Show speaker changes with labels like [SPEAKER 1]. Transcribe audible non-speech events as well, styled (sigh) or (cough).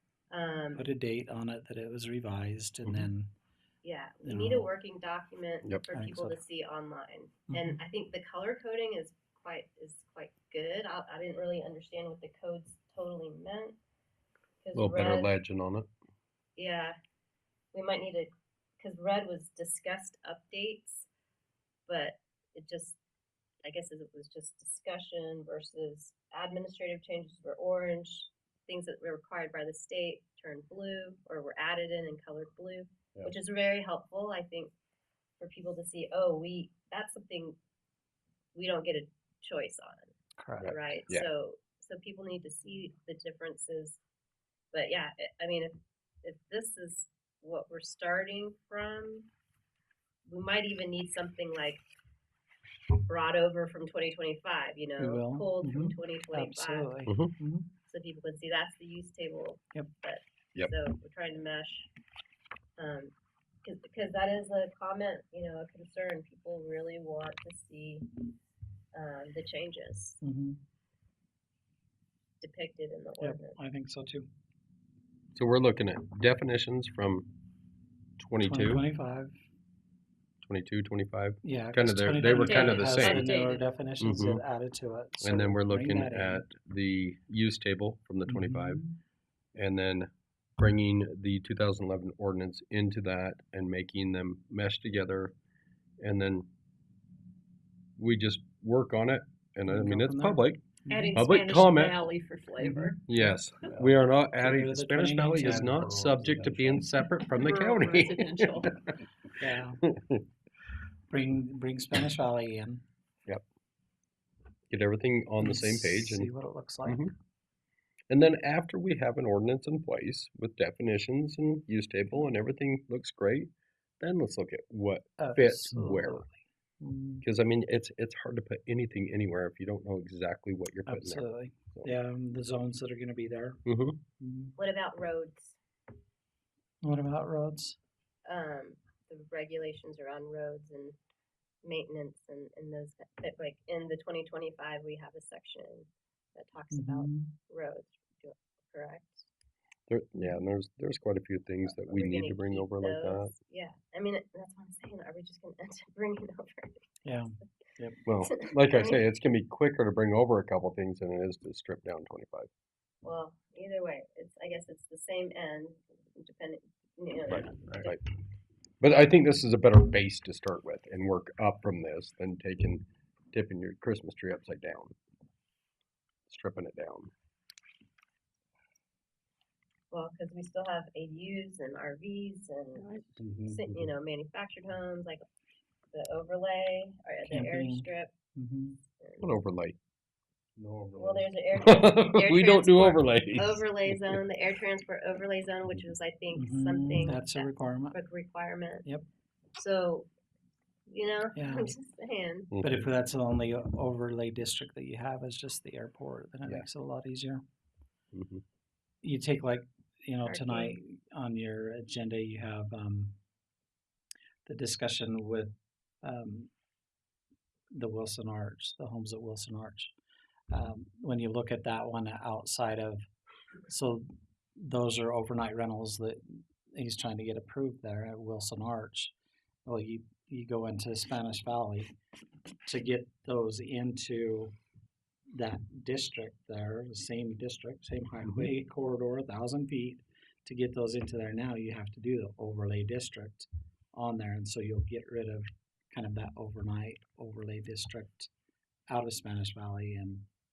[SPEAKER 1] Um,
[SPEAKER 2] Put a date on it that it was revised and
[SPEAKER 3] Mhm.
[SPEAKER 2] then,
[SPEAKER 1] yeah, we
[SPEAKER 2] you
[SPEAKER 1] need
[SPEAKER 2] know.
[SPEAKER 1] a working document
[SPEAKER 3] Yep.
[SPEAKER 1] for
[SPEAKER 2] I think
[SPEAKER 1] people
[SPEAKER 2] so. Mm-hmm.
[SPEAKER 1] to see online, and I think the color coding is quite is quite good. I, I didn't really understand what the codes totally meant. 'cause
[SPEAKER 3] A little better
[SPEAKER 1] red-
[SPEAKER 3] legend on it.
[SPEAKER 1] Yeah, we might need to, because red was discussed updates, but it just, I guess it was just discussion versus administrative changes were orange. Things that were required by the state turned blue or were added in and colored blue,
[SPEAKER 3] Yeah.
[SPEAKER 1] which is very helpful, I think, for people to see, oh, we, that's something we don't get a choice on
[SPEAKER 2] correct.
[SPEAKER 3] Right,
[SPEAKER 1] right?
[SPEAKER 3] yeah.
[SPEAKER 1] So so people need to see the differences. But yeah, I- I mean, if if this is what we're starting from, we might even need something like brought over from 2025. You know,
[SPEAKER 2] will,
[SPEAKER 1] pulled from
[SPEAKER 2] mhm,
[SPEAKER 1] 2025,
[SPEAKER 2] Absolutely.
[SPEAKER 3] Mhm.
[SPEAKER 2] Mhm.
[SPEAKER 1] so people can see that's the use table.
[SPEAKER 2] Yep.
[SPEAKER 1] But
[SPEAKER 3] Yep.
[SPEAKER 1] so we're trying to mesh. Um, because because that is a comment, you know, a concern. People really want to see um, the changes
[SPEAKER 2] Mhm.
[SPEAKER 1] depicted in the
[SPEAKER 2] Yep, Mm-hmm.
[SPEAKER 1] ordinance.
[SPEAKER 2] I think so too.
[SPEAKER 3] So we're looking at definitions from 22,
[SPEAKER 2] 2025,
[SPEAKER 3] 22, 25,
[SPEAKER 2] yeah.
[SPEAKER 3] Kinda
[SPEAKER 2] 'cause
[SPEAKER 3] they're- they were
[SPEAKER 2] 2025
[SPEAKER 1] kinda the
[SPEAKER 2] has
[SPEAKER 1] same.
[SPEAKER 2] newer
[SPEAKER 1] Updated.
[SPEAKER 2] definitions
[SPEAKER 3] Mhm.
[SPEAKER 2] that added to it. so
[SPEAKER 3] and then we're
[SPEAKER 2] bring
[SPEAKER 3] looking
[SPEAKER 2] that in.
[SPEAKER 3] at the use table from the 25,
[SPEAKER 2] Mhm.
[SPEAKER 3] and then bringing the 2011 ordinance into that and making them mesh together, and then we just work on it. And I
[SPEAKER 2] And
[SPEAKER 3] mean,
[SPEAKER 2] go
[SPEAKER 3] it's
[SPEAKER 2] from there.
[SPEAKER 3] public.
[SPEAKER 2] mm-hmm.
[SPEAKER 4] Adding
[SPEAKER 3] Public
[SPEAKER 4] Spanish
[SPEAKER 3] comment.
[SPEAKER 4] Valley for flavor.
[SPEAKER 3] Yes, we (laughs) are not
[SPEAKER 2] Get rid
[SPEAKER 3] adding.
[SPEAKER 2] of the
[SPEAKER 3] Spanish
[SPEAKER 2] 28
[SPEAKER 3] Valley is
[SPEAKER 2] and
[SPEAKER 3] not
[SPEAKER 5] rural
[SPEAKER 3] subject to being separate
[SPEAKER 2] (laughs)
[SPEAKER 3] from the
[SPEAKER 4] Rural
[SPEAKER 3] county. (laughs)
[SPEAKER 4] Residential.
[SPEAKER 2] Yeah. Bring, bring Spanish Valley in.
[SPEAKER 3] Get everything on the
[SPEAKER 2] and
[SPEAKER 3] same page and
[SPEAKER 2] See what it looks like.
[SPEAKER 3] Mhm. And then after we have an ordinance in place with definitions and use table and everything looks great, then let's look at what Mm-hmm. fits where.
[SPEAKER 2] Absolutely. Mm-hmm.
[SPEAKER 3] Because I mean, it's it's hard to put anything anywhere if you don't know exactly what you're putting
[SPEAKER 2] Absolutely.
[SPEAKER 3] So-
[SPEAKER 2] Yeah, and the zones that are gonna be there.
[SPEAKER 3] there. hmm
[SPEAKER 2] Mhm.
[SPEAKER 1] What about roads?
[SPEAKER 2] What about roads?
[SPEAKER 1] Um, the regulations around roads and maintenance and, and those, that- that, like, in the twenty twenty-five, we have a section that talks about
[SPEAKER 2] Mhm.
[SPEAKER 1] roads, do- correct?
[SPEAKER 3] There, yeah, and there's there's quite a few things that
[SPEAKER 1] Are
[SPEAKER 3] we
[SPEAKER 1] we
[SPEAKER 3] need
[SPEAKER 1] gonna
[SPEAKER 3] to bring
[SPEAKER 1] keep
[SPEAKER 3] over like that.
[SPEAKER 1] those? Yeah, I mean, it- that's what I'm saying, are we just gonna end up (laughs) bringing over?
[SPEAKER 2] Yeah,
[SPEAKER 3] Well, like I
[SPEAKER 1] Right.
[SPEAKER 3] say, it's gonna be quicker to bring over a couple things than it is to strip down 25.
[SPEAKER 1] Well, either way, it's, I guess it's the same end, depending, you know,
[SPEAKER 3] Right, right. But I think this is a better base to start with and work up from this than taking, tipping your Christmas tree upside down. Stripping it down.
[SPEAKER 1] well, cause we still have ADUs and RVs and
[SPEAKER 3] Mm-hmm,
[SPEAKER 1] si- you know, manufactured homes, like the overlay or the
[SPEAKER 2] Camping.
[SPEAKER 1] airstrip.
[SPEAKER 2] mhm.
[SPEAKER 3] What mm-hmm. overlay?
[SPEAKER 1] Well, there's an air
[SPEAKER 3] (laughs)
[SPEAKER 1] trans- air
[SPEAKER 3] We don't do
[SPEAKER 1] transport
[SPEAKER 3] overlays.
[SPEAKER 1] overlay zone, the air transport overlay zone, which was, I think,
[SPEAKER 3] Mm-hmm.
[SPEAKER 2] Mhm,
[SPEAKER 1] something
[SPEAKER 2] That's a
[SPEAKER 1] that-
[SPEAKER 2] requirement.
[SPEAKER 1] a requirement.
[SPEAKER 2] Yep.
[SPEAKER 1] So, you know, (laughs)
[SPEAKER 2] Yeah.
[SPEAKER 1] I'm just saying,
[SPEAKER 2] But if that's the only o- overlay district that you have is just the airport, then it
[SPEAKER 3] Yeah.
[SPEAKER 2] makes it a lot easier.
[SPEAKER 3] Mhm.
[SPEAKER 2] You take like, you know,
[SPEAKER 1] Parking.
[SPEAKER 2] tonight on your agenda, you have, um, the discussion with, um, the Wilson Arch, the homes at Wilson Arch. Um, when you look at that one outside of, so those are overnight rentals that he's trying to get approved there at Wilson Arch. Well, you, you go into Spanish Valley to get those into that district there, the same district, same highway corridor, a thousand feet. To get those into there now, you have to do the overlay district on there, and so you'll get rid of kind of that overnight overlay district out of Spanish Valley, and